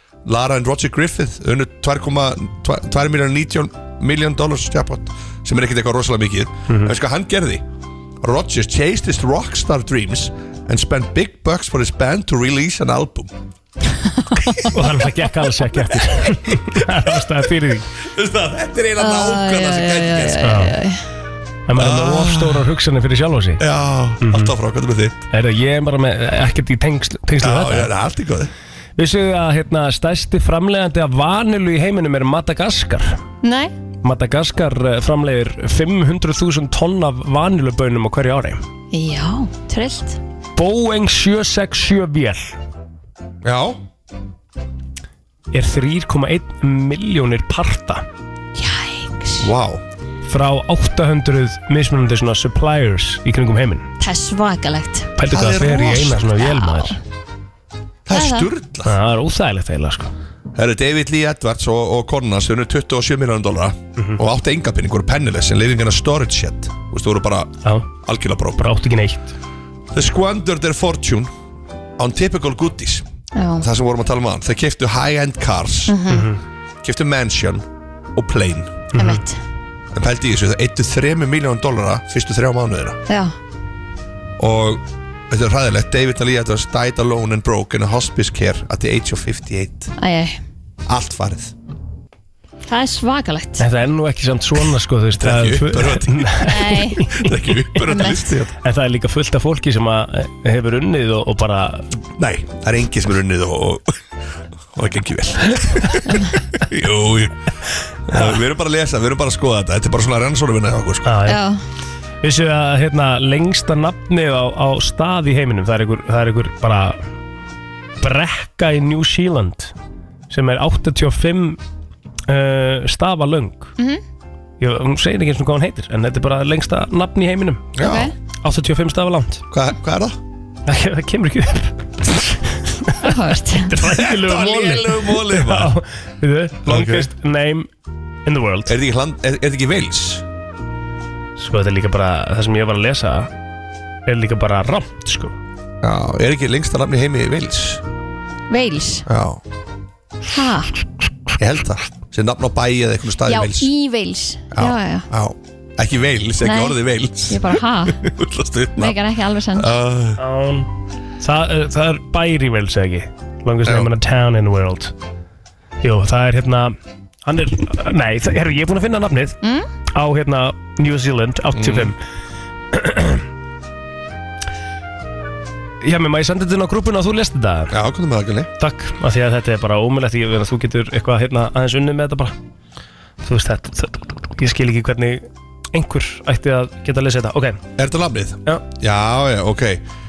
Lara and Roger Griffith unnu 2.19 million dollars jackpot sem er ekkert eitthvað rosalega mikið Mhm. en sko hann gerði Roger chased his rockstar dreams and spent big bucks for his band to release an album Og það er alltaf gekk alls ekki eftir Það er ástæða fyrir því Þú veist það, Þetta er eina nákvæmlega sem gæti gerst sko. Það maður er með Ah. ofstórar hugsanir fyrir sjálf á sig Já, alltaf frá, hvað er með þitt? Er það Mhm. ég er bara með ekkert í tengslu Já, tengslu við já, þetta það er allt í góði Vissu þið að hérna, stærsti framleiðandi af vanilu í heiminum er Madagaskar Nei, Madagaskar eh, framleiðir 500.000 tonn af vanilubönum á hverju ári já, trillt Boeing 767 vél Já er 3,1 miljónir parta Jæks Vá frá 800 mismunandi svona suppliers í kringum heiminn Það er svakalegt Pældu Það hvað það er fer í rosa- eina svona vélmaður Það er Það er það. sturla Það er óþægilegt eiginlega sko Það eru David Lee Edwards og, og konuna sem er 27 miljónum dólara og áttu engapinning voru pennilis en living in a storage shed Þú veist, þú voru bara Já, algjörlega brók bara áttu ekki neitt They squandered their fortune on typical goodies Já, Það sem vorum að tala um aðan Þeir keftu high-end cars mm keftu mansion og plane emitt Mhm. En pældi í þessu, það eittu 3 miljónum dólara fyrstu þrjá mánuðina Já, og þetta er hræðilegt David Lee Edwards died alone and broke in a hospice care at the age of 58 æj, æj. Allt farið það er svakalegt Þetta er nú ekki samt svona sko þú veist, Það er ekki uppörvandi. Nei, Það er ekki uppurönd listi hérna. En það er líka fullt af fólki sem að eh, hefur unnið og, og bara Nei, það er enginn sem er unnið og, og, og það gengir vel Jú, jú. Það, Við erum bara að lesa, við erum bara að skoða þetta Þetta er bara svona rannsóruvinna hjá okkur sko. að, já, Vissu að hérna, lengsta nafnið á, á stað í heiminum það er einhver, það er einhver bara brekka í New Zealand sem er 85 uh, stafa löng mm -hmm. Hún segir ekki eins og hvað hún heitir en þetta er bara lengsta nafn í heiminum Já, ok 85 stafa langt hvað, hvað er það? Það, það kemur ekki upp Áhört Rækilegu Þetta var móli lélegu móli maður. Já, við þau, Longest name in the world Er þetta ekki, hland, er, er þetta ekki veils? Sko þetta er líka bara, það sem ég var að lesa er líka bara rámt sko Já, er ekki lengsta nafni heimi veils? Veils, Já, ha, ég held það Sér nafn á bæi eða eitthvað staði já, veils í Veils Já, já, já, já Ekki veils, ekki Nei. orðið veils ég bara ha Megar Megar ekki alveg sann uh, Án Það, er- það er bæri vel segi Longest Já. name in a town in the world Jú, það er hérna Hann er, nei, það, herru, ég er búinn að finna nafnið mm? Á hérna New Zealand 85 Já, mér maður ég sendi þetta inn á grúpuna og þú lest þetta Já, komum með það ekki Takk, af því að þetta er bara ómulegt Ég veit að þú getur eitthvað hérna aðeins unnið með þetta bara Þú veist þetta, þetta Ég skil ekki hvernig einhver ætti að geta að lesa þetta Ok, Er þetta nafnið? já, Já, já, ok